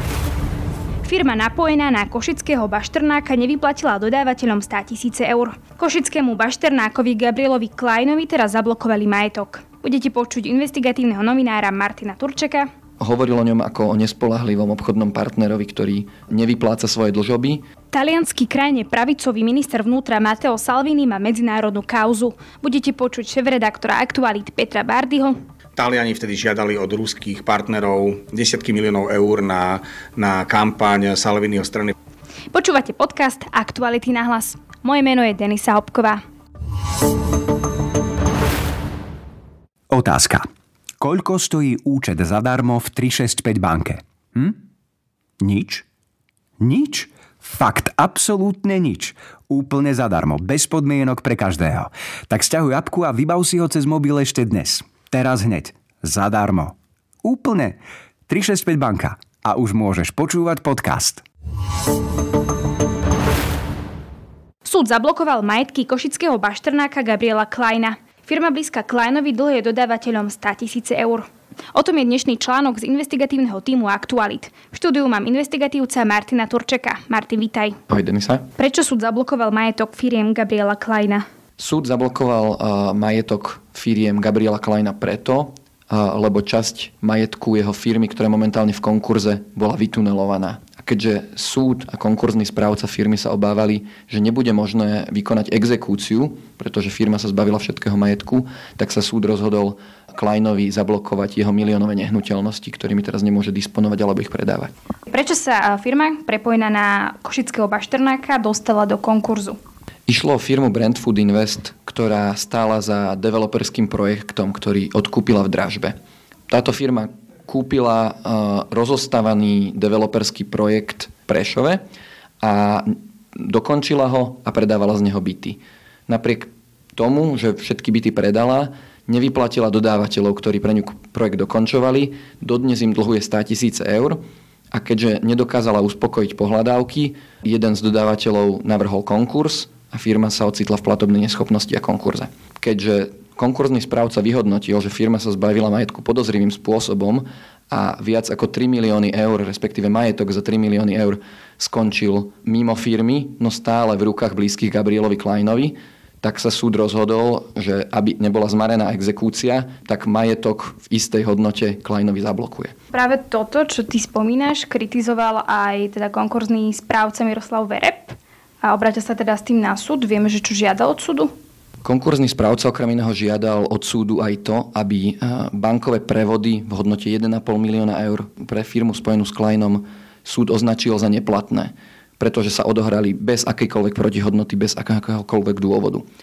Firma napojená na košického bašternáka nevyplatila dodávateľom 100 tisíce eur. Košickému bašternákovi Gabrielovi Kleinovi teraz zablokovali majetok. Budete počuť investigatívneho novinára Martina Turčeka, hovoril o ňom ako o nespolahlivom obchodnom partnerovi, ktorý nevypláca svoje dlžoby. Talianský krajne pravicový minister vnútra Matteo Salvini má medzinárodnú kauzu. Budete počuť šéf-redaktora aktualit Petra Bardyho. Taliani vtedy žiadali od ruských partnerov desiatky miliónov eur na, na kampaň Salviniho strany. Počúvate podcast Aktuality na hlas. Moje meno je Denisa Hopková. Otázka. Koľko stojí účet zadarmo v 365 banke? Hm? Nič? Nič? Fakt, absolútne nič. Úplne zadarmo, bez podmienok pre každého. Tak stiahuj apku a vybav si ho cez mobil ešte dnes. Teraz hneď. Zadarmo. Úplne. 365 banka. A už môžeš počúvať podcast. Súd zablokoval majetky košického bašternáka Gabriela Kleina. Firma blízka Kleinovi dlhuje dodávateľom 100 tisíce eur. O tom je dnešný článok z investigatívneho týmu Aktualit. V štúdiu mám investigatívca Martina Turčeka. Martin, vítaj. Ahoj, Denisa. Prečo súd zablokoval majetok firiem Gabriela Kleina? Súd zablokoval majetok firiem Gabriela Kleina preto, lebo časť majetku jeho firmy, ktorá momentálne v konkurze, bola vytunelovaná. A keďže súd a konkurzný správca firmy sa obávali, že nebude možné vykonať exekúciu, pretože firma sa zbavila všetkého majetku, tak sa súd rozhodol Kleinovi zablokovať jeho miliónové nehnuteľnosti, ktorými teraz nemôže disponovať alebo ich predávať. Prečo sa firma prepojená na Košického bašternáka dostala do konkurzu? Išlo o firmu Brand Food Invest, ktorá stála za developerským projektom, ktorý odkúpila v dražbe. Táto firma kúpila uh, rozostávaný developerský projekt Prešove a dokončila ho a predávala z neho byty. Napriek tomu, že všetky byty predala, nevyplatila dodávateľov, ktorí pre ňu projekt dokončovali, dodnes im dlhuje 100 tisíce eur a keďže nedokázala uspokojiť pohľadávky, jeden z dodávateľov navrhol konkurs a firma sa ocitla v platobnej neschopnosti a konkurze. Keďže konkurzný správca vyhodnotil, že firma sa zbavila majetku podozrivým spôsobom a viac ako 3 milióny eur, respektíve majetok za 3 milióny eur skončil mimo firmy, no stále v rukách blízkych Gabrielovi Kleinovi, tak sa súd rozhodol, že aby nebola zmarená exekúcia, tak majetok v istej hodnote Kleinovi zablokuje. Práve toto, čo ty spomínaš, kritizoval aj teda konkurzný správca Miroslav Vereb a obráťa sa teda s tým na súd. Vieme, že čo žiada od súdu? Konkurzný správca okrem iného žiadal od súdu aj to, aby eh, bankové prevody v hodnote 1,5 milióna eur pre firmu spojenú s Kleinom súd označil za neplatné, pretože sa odohrali bez akejkoľvek protihodnoty, bez akéhokoľvek dôvodu.